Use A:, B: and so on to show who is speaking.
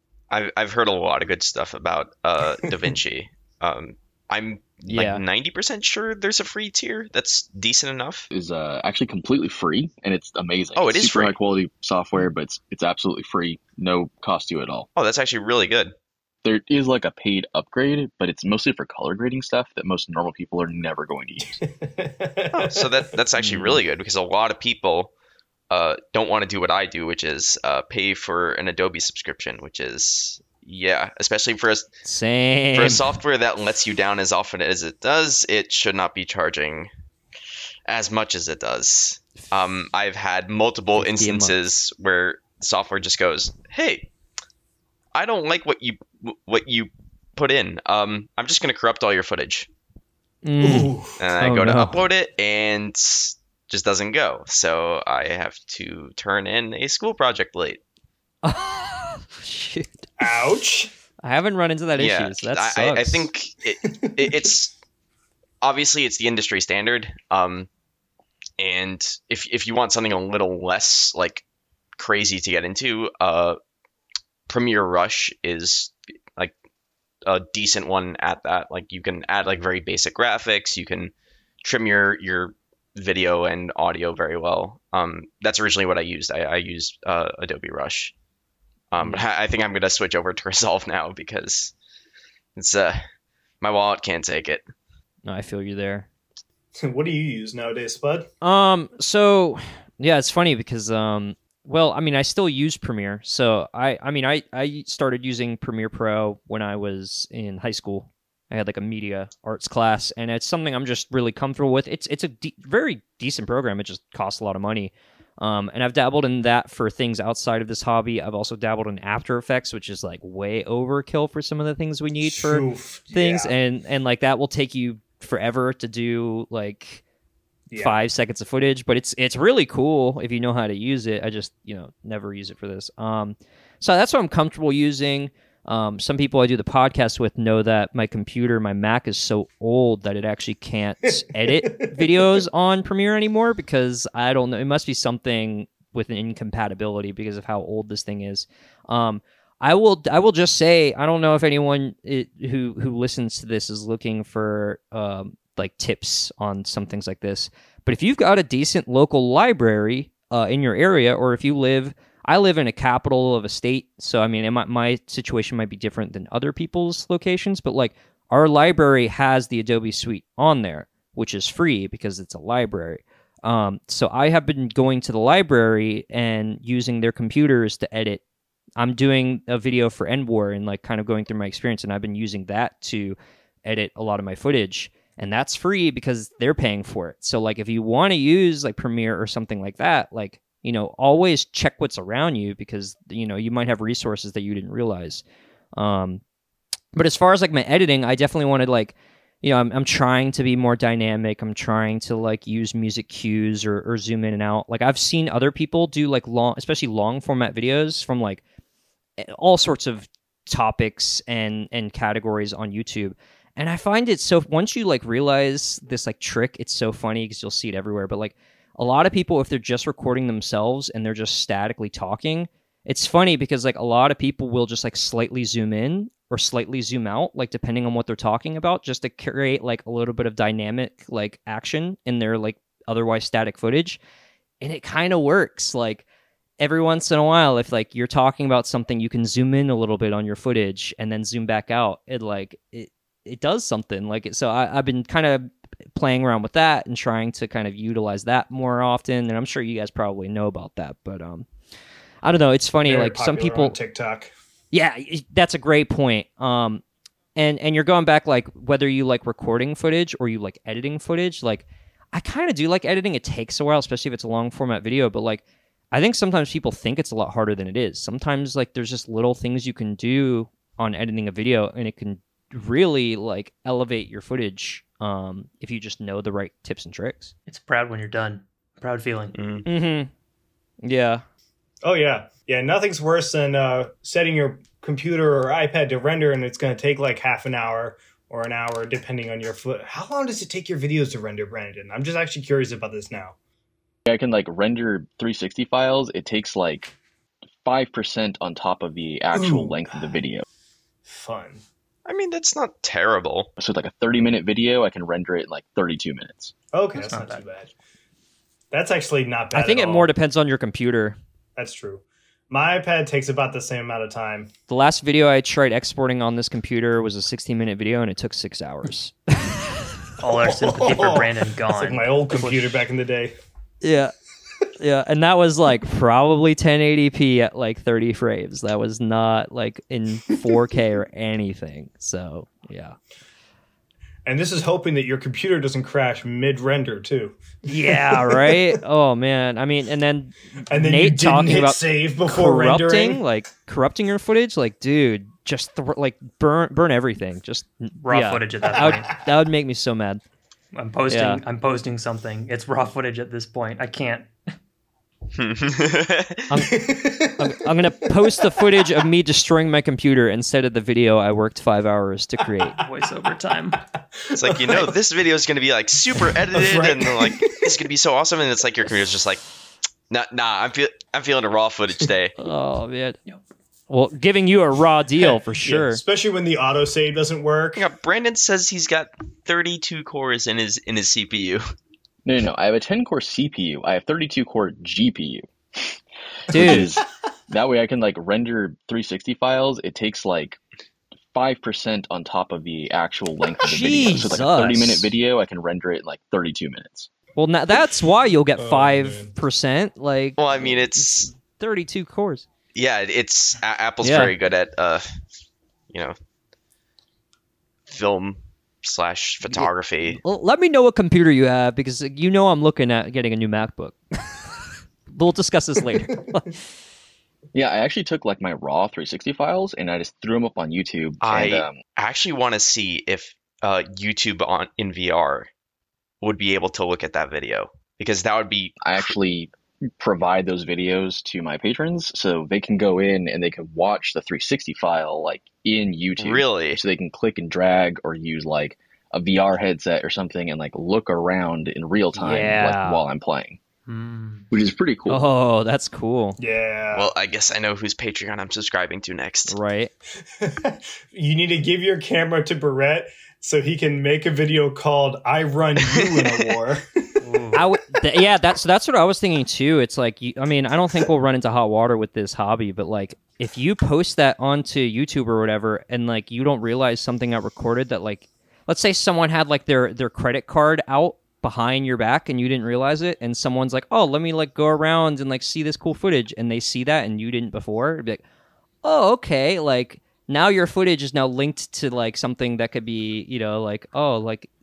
A: I've I've heard a lot of good stuff about uh, DaVinci. Um, I'm
B: Yeah.
A: like ninety percent sure there's a free tier that's decent enough.
C: is uh, actually completely free and it's amazing.
A: Oh, it
C: It's
A: is
C: super
A: free.
C: high quality software, but it's it's absolutely free, no cost to you at all.
A: Oh, that's actually really good.
C: There is like a paid upgrade, but it's mostly for color grading stuff that most normal people are never going to use.
A: Oh, so that that's actually really good because a lot of people uh, don't want to do what I do, which is uh, pay for an Adobe subscription, which is yeah, especially for a
B: Same.
A: for a software that lets you down as often as it does, it should not be charging as much as it does. Um, I've had multiple
B: 50 a month.
A: instances where software just goes, "Hey, I don't like what you what you put in. Um, I'm just going to corrupt all your footage."
B: Mm.
D: Ooh.
A: And I
B: Oh,
A: go to
B: no.
A: upload it and just doesn't go. So I have to turn in a school project late.
B: Shoot.
D: Ouch.
B: I haven't run into that
A: yeah,
B: issue. So that
A: I,
B: sucks.
A: I, I think it, it, it's obviously it's the industry standard. Um, and if if you want something a little less like crazy to get into, uh, Premiere Rush is like a decent one at that. Like you can add like very basic graphics. You can trim your your video and audio very well. Um, that's originally what I used. I, I used uh, Adobe Rush. Um, but I I think I'm gonna switch over to Resolve now because it's uh my wallet can't take it.
B: No, I feel you there.
D: what do you use nowadays, Spud?
B: Um. So yeah, it's funny because um. Well, I mean, I still use Premiere. So I, I mean, I, I started using Premiere Pro when I was in high school. I had like a media arts class, and it's something I'm just really comfortable with. It's it's a de- very decent program. It just costs a lot of money. Um, and I've dabbled in that for things outside of this hobby. I've also dabbled in After Effects, which is like way overkill for some of the things we need for
D: Oof,
B: things,
D: yeah,
B: and and like that will take you forever to do like
D: yeah.
B: five seconds of footage, but it's it's really cool if you know how to use it. I just you know never use it for this. Um, so that's what I'm comfortable using. Um, some people I do the podcast with know that my computer, my Mac, is so old that it actually can't edit videos on Premiere anymore because I don't know. It must be something with an incompatibility because of how old this thing is. Um, I will I will just say I don't know if anyone i who who listens to this is looking for um, like tips on some things like this. But if you've got a decent local library uh, in your area, or if you live, I live in a capital of a state, so I mean, might, my situation might be different than other people's locations. But like our library has the Adobe Suite on there, which is free because it's a library. Um, so I have been going to the library and using their computers to edit. I'm doing a video for Endwar and like kind of going through my experience, and I've been using that to edit a lot of my footage and that's free because they're paying for it. So like if you want to use like Premiere or something like that, like you know, always check what's around you because you know you might have resources that you didn't realize. Um, but as far as like my editing, I definitely wanted like you know I'm I'm trying to be more dynamic. I'm trying to like use music cues or, or zoom in and out. Like I've seen other people do like long, especially long format videos from like all sorts of topics and and categories on YouTube and I find it so once you like realize this like trick, it's so funny because you'll see it everywhere. But like a lot of people, if they're just recording themselves and they're just statically talking, it's funny because like a lot of people will just like slightly zoom in or slightly zoom out, like depending on what they're talking about, just to create like a little bit of dynamic like action in their like otherwise static footage. And it kind of works. Like every once in a while, if like you're talking about something, you can zoom in a little bit on your footage and then zoom back out. It like it it does something like it. So I, I've been kind of playing around with that and trying to kind of utilize that more often. And I'm sure you guys probably know about that, but um, I don't know. It's funny.
D: Very
B: like some people,
D: TikTok.
B: yeah, that's a great point. Um, and and you're going back like whether you like recording footage or you like editing footage. Like I kind of do like editing. It takes a while, especially if it's a long format video. But like I think sometimes people think it's a lot harder than it is. Sometimes like there's just little things you can do on editing a video, and it can really like elevate your footage um, if you just know the right tips and tricks.
E: It's proud when you're done. Proud feeling.
A: Mm.
B: Mm-hmm. Yeah.
D: Oh yeah, yeah. Nothing's worse than uh, setting your computer or iPad to render, and it's going to take like half an hour or an hour, depending on your foot. How long does it take your videos to render, Brandon? I'm just actually curious about this now.
C: I can like render 360 files. It takes like 5% on top of the actual
D: Ooh.
C: length of the video.
D: Fun.
A: I mean, that's not terrible.
C: So like a 30 minute video, I can render it in like 32 minutes.
D: Okay,
E: That's
D: that's,
E: not
D: not, too bad. That's actually not bad.
B: I think
D: at
B: it
D: all.
B: more depends on your computer.
D: That's true. My iPad takes about the same amount of time.
B: The last video I tried exporting on this computer was a 16 minute video and it took six hours.
E: Oh, all our sympathy for Brandon
D: That's like
E: gone.
D: my old computer back in the day.
B: yeah. Yeah, and that was like probably 1080p at like 30 frames. That was not like in 4K or anything. So yeah,
D: And this is hoping that your computer doesn't crash mid render too.
B: yeah, right. Oh man, I mean, and then
D: And then
B: Nate
D: you didn't
B: talking
D: hit
B: about
D: save before
B: corrupting,
D: rendering.
B: like corrupting your footage, like dude, just th- like burn burn everything. Just
E: Raw
B: yeah.
E: footage at that
B: That would,
E: point.
B: that would make me so mad.
E: I'm posting.
B: Yeah.
E: I'm posting something. It's raw footage at this point. I can't.
B: I'm, I'm gonna post the footage of me destroying my computer instead of the video I worked five hours to create.
E: Voiceover time.
A: it's like you know this video is going to be like super edited
D: Right.
A: and like it's going to be so awesome, and it's like your computer's just like, nah, nah. I'm feel I'm feeling a raw footage day.
B: Oh man. Well, giving you a raw deal for
D: Yeah,
B: sure.
D: especially when the autosave doesn't work.
A: Yeah, Brandon says he's got 32 cores in his in his CPU.
C: No, no, no. I have a 10 core CPU. I have 32 core GPU.
B: Dude,
C: is that way I can like render 360 files. It takes like five percent on top of the actual length of the video. So it's like a 30 minute video, I can render it in like 32 minutes.
B: well, now that's why you'll get five percent. like
A: Well, I mean, it's
B: thirty-two cores.
A: yeah, it's Apple's
B: Yeah.
A: very good at uh, you know, film slash photography.
B: Let me know what computer you have because you know I'm looking at getting a new MacBook. we'll discuss this later.
C: Yeah, I actually took like my raw 360 files and I just threw them up on YouTube.
A: I-
C: and, um,
A: I actually want to see if uh, YouTube on in VR would be able to look at that video because that would be
C: I actually provide those videos to my patrons so they can go in and they can watch the 360 file like in YouTube.
A: really
C: So they can click and drag or use like a VR headset or something and like look around in real time
B: Yeah.
C: like while I'm playing,
E: Hmm.
C: which is pretty cool.
B: oh, that's cool.
D: Yeah.
A: well. I guess I know whose Patreon I'm subscribing to next.
B: Right.
D: you need to give your camera to Beret so he can make a video called "I Run You in a War."
B: I would, th- yeah, that's that's what I was thinking too. It's like, you, I mean, I don't think we'll run into hot water with this hobby, but like, if you post that onto YouTube or whatever, and like you don't realize something got recorded, that like, let's say someone had like their their credit card out behind your back and you didn't realize it, and someone's like, oh, let me like go around and like see this cool footage, and they see that and you didn't before, be like, oh, okay, like now your footage is now linked to like something that could be, you know, like oh, like